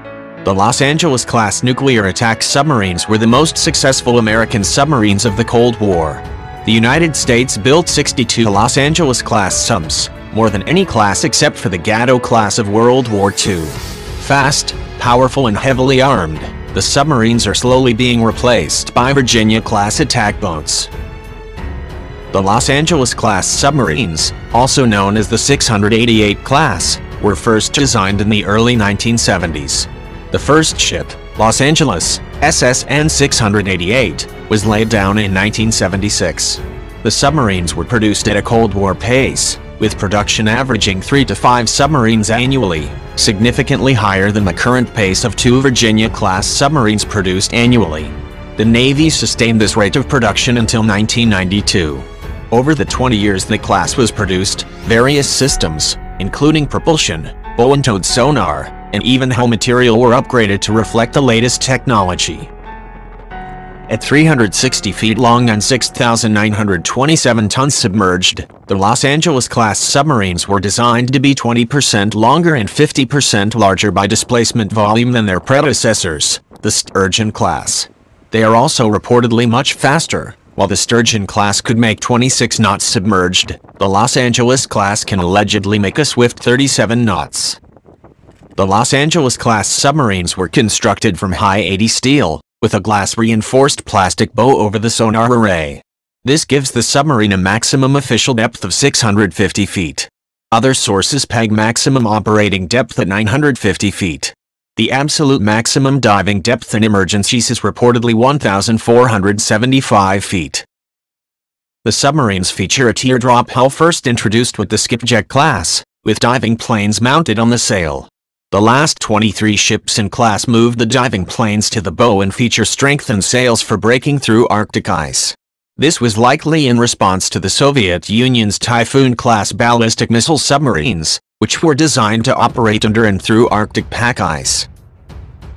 The Los Angeles-class nuclear attack submarines were the most successful American submarines of the Cold War. The United States built 62 Los Angeles-class subs, more than any class except for the Gato class of World War II. Fast, powerful and heavily armed, the submarines are slowly being replaced by Virginia-class attack boats. The Los Angeles-class submarines, also known as the 688 class, were first designed in the early 1970s. The first ship, Los Angeles, SSN 688, was laid down in 1976. The submarines were produced at a Cold War pace, with production averaging 3 to 5 submarines annually, significantly higher than the current pace of two Virginia-class submarines produced annually. The Navy sustained this rate of production until 1992. Over the 20 years the class was produced, various systems, including propulsion, bow and towed sonar, and even hull material were upgraded to reflect the latest technology. At 360 feet long and 6,927 tons submerged, the Los Angeles-class submarines were designed to be 20% longer and 50% larger by displacement volume than their predecessors, the Sturgeon class. They are also reportedly much faster, while the Sturgeon class could make 26 knots submerged, the Los Angeles class can allegedly make a swift 37 knots. The Los Angeles class submarines were constructed from HY-80 steel, with a glass-reinforced plastic bow over the sonar array. This gives the submarine a maximum official depth of 650 feet. Other sources peg maximum operating depth at 950 feet. The absolute maximum diving depth in emergencies is reportedly 1,475 feet. The submarines feature a teardrop hull first introduced with the Skipjack class, with diving planes mounted on the sail. The last 23 ships in class moved the diving planes to the bow and feature strengthened sails for breaking through Arctic ice. This was likely in response to the Soviet Union's Typhoon-class ballistic missile submarines, which were designed to operate under and through Arctic pack ice.